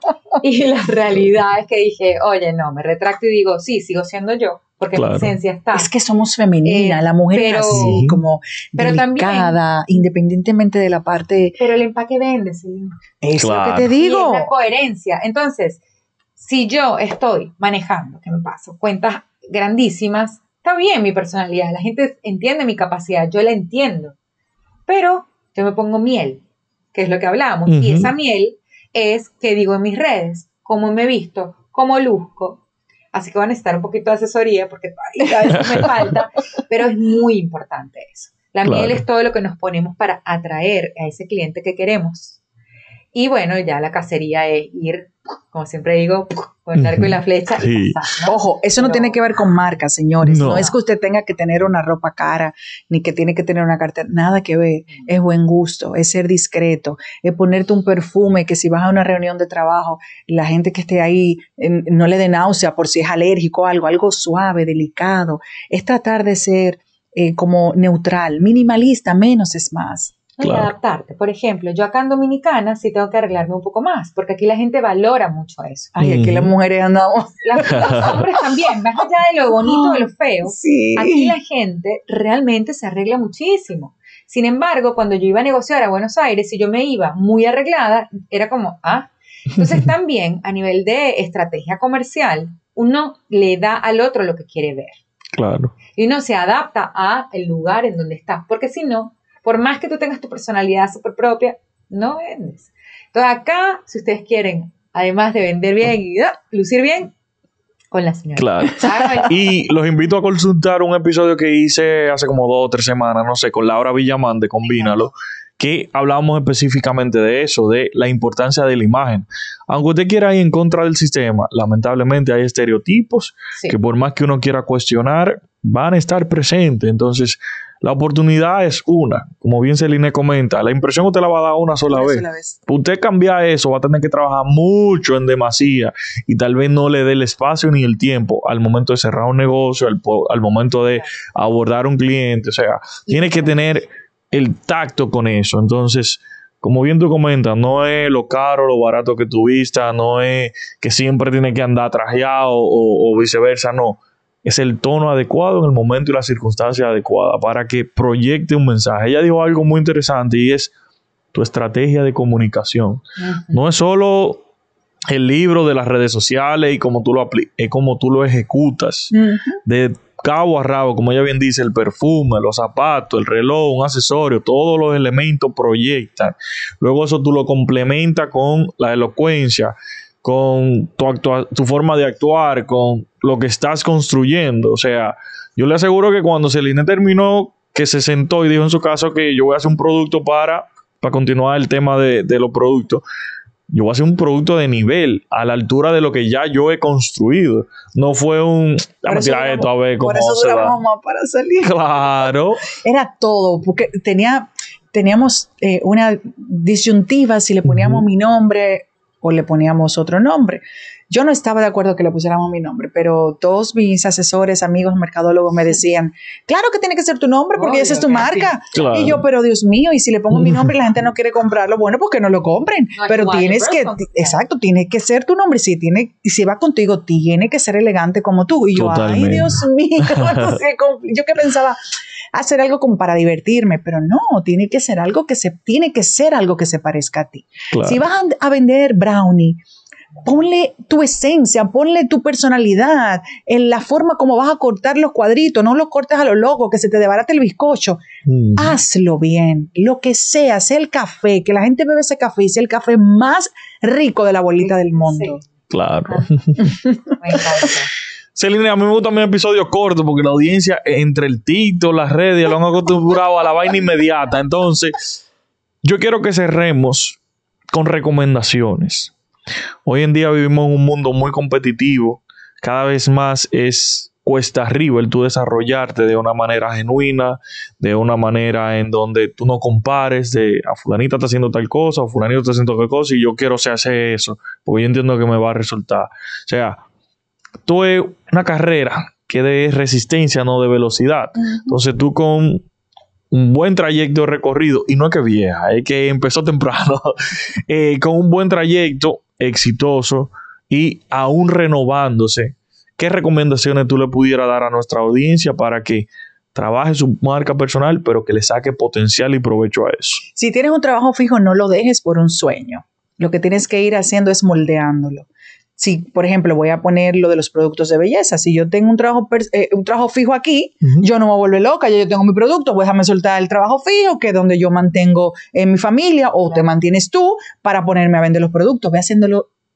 Y la realidad es que dije, oye, no, me retracto y digo, sí, sigo siendo yo. Porque mi esencia está. Es que somos femeninas, eh, la mujer es así, como pero delicada, independientemente de la parte. Pero el empaque vende, sí. Es lo que te digo. Y la coherencia. Entonces, si yo estoy manejando, ¿qué me paso? Cuentas grandísimas, Está bien mi personalidad, la gente entiende mi capacidad, yo la entiendo. Pero yo me pongo miel, que es lo que hablamos. Y esa miel es que digo en mis redes, cómo me visto, cómo luzco. Así que van a necesitar un poquito de asesoría porque a veces me falta, pero es muy importante eso. La Claro. miel es todo lo que nos ponemos para atraer a ese cliente que queremos. Y bueno, ya la cacería es ir, como siempre digo, con el arco y la flecha Sí. y. Ojo, eso no tiene que ver con marcas, señores. No. No. es que usted tenga que tener una ropa cara, ni que tiene que tener una cartera. Nada que ver. Es buen gusto, es ser discreto, es ponerte un perfume que si vas a una reunión de trabajo, la gente que esté ahí eh, no le dé náusea por si es alérgico o algo, algo suave, delicado. Es tratar de ser eh, como neutral, minimalista, menos es más. ¿No? Y Claro. adaptarte. Por ejemplo, yo acá en Dominicana sí tengo que arreglarme un poco más, porque aquí la gente valora mucho eso. Ay, aquí las mujeres andamos. Las- los hombres también, más allá de lo bonito, de lo feo, Sí. aquí la gente realmente se arregla muchísimo. Sin embargo, cuando yo iba a negociar a Buenos Aires, si yo me iba muy arreglada, era como, ah. Entonces también a nivel de estrategia comercial, uno le da al otro lo que quiere ver. Claro. Y uno se adapta a el lugar en donde estás, porque si no, por más que tú tengas tu personalidad súper propia, no vendes. Entonces acá, si ustedes quieren, además de vender bien y ah, lucir bien, con la señora. Claro. Y los invito a consultar un episodio que hice hace como dos o tres semanas, no sé, con Laura Villamán de Combínalo, que hablamos específicamente de eso, de la importancia de la imagen. Aunque usted quiera ir en contra del sistema, lamentablemente hay estereotipos Sí. que por más que uno quiera cuestionar, van a estar presentes. Entonces, la oportunidad es una. Como bien Celine comenta, la impresión usted la va a dar una sola Una vez. sola vez. Usted cambia eso, va a tener que trabajar mucho en demasía y tal vez no le dé el espacio ni el tiempo al momento de cerrar un negocio, al, momento de abordar un cliente. O sea, tiene que tener el tacto con eso. Entonces, como bien tú comentas, no es lo caro, lo barato que tú vistas, no es que siempre tiene que andar trajeado o, o viceversa, no. Es el tono adecuado en el momento y la circunstancia adecuada para que proyecte un mensaje. Ella dijo algo muy interesante y es tu estrategia de comunicación. No es solo el libro de las redes sociales y cómo tú lo es como tú lo ejecutas. De cabo a rabo, como ella bien dice, el perfume, los zapatos, el reloj, un accesorio, todos los elementos proyectan. Luego eso tú lo complementas con la elocuencia, con tu, tu forma de actuar, con lo que estás construyendo. O sea, yo le aseguro que cuando Celine terminó, que se sentó y dijo en su caso que yo voy a hacer un producto para, para continuar el tema de, de los productos, yo voy a hacer un producto de nivel, a la altura de lo que ya yo he construido. No fue un, Por vamos a eso tirar duramos- esto a ver cómo Por eso se da. duramos más para salir. Claro. Era todo, porque tenía, teníamos eh, una disyuntiva si le poníamos mi nombre o le poníamos otro nombre. Yo no estaba de acuerdo que le pusiéramos mi nombre, pero todos mis asesores, amigos, mercadólogos me decían, claro que tiene que ser tu nombre porque Obvio esa es tu marca. Claro. Y yo, pero Dios mío, y si le pongo mi nombre y la gente no quiere comprarlo, bueno, pues que no lo compren. No pero tienes que, exacto, tiene que ser tu nombre. Si tiene, y si va contigo, tiene que ser elegante como tú. Y yo, Totalmente. ay, Dios mío, yo que pensaba hacer algo como para divertirme, pero no, tiene que ser algo que se, tiene que ser algo que se parezca a ti. claro. Si vas a, a vender brownie, ponle tu esencia, ponle tu personalidad, en la forma como vas a cortar los cuadritos, no los cortes a lo loco, que se te debarate el bizcocho. Mm. Hazlo bien, lo que sea, sea el café, que la gente bebe ese café y sea el café más rico de la bolita del mundo. Sí. Claro. Me encanta. Celine, a mí me gusta mi episodio corto porque la audiencia, entre el tito, las redes, lo han acostumbrado a la vaina inmediata. Entonces, yo quiero que cerremos con recomendaciones. Hoy en día vivimos en un mundo muy competitivo. Cada vez más es cuesta arriba el tú desarrollarte de una manera genuina, de una manera en donde tú no compares de a fulanita está haciendo tal cosa, o fulanito está haciendo tal cosa y yo quiero se hace eso, porque yo entiendo que me va a resultar. O sea, tú es una carrera que de resistencia, no de velocidad. Entonces tú con un buen trayecto recorrido, y no es que vieja, es que empezó temprano, eh, con un buen trayecto exitoso y aún renovándose, ¿qué recomendaciones tú le pudieras dar a nuestra audiencia para que trabaje su marca personal, pero que le saque potencial y provecho a eso? Si tienes un trabajo fijo, no lo dejes por un sueño. Lo que tienes que ir haciendo es moldeándolo. Si, por ejemplo, voy a poner lo de los productos de belleza, si yo tengo un trabajo, eh, un trabajo fijo aquí, yo no me vuelvo loca, yo, yo tengo mi producto, pues déjame soltar el trabajo fijo, que es donde yo mantengo en mi familia, o te mantienes tú para ponerme a vender los productos, voy haciéndolo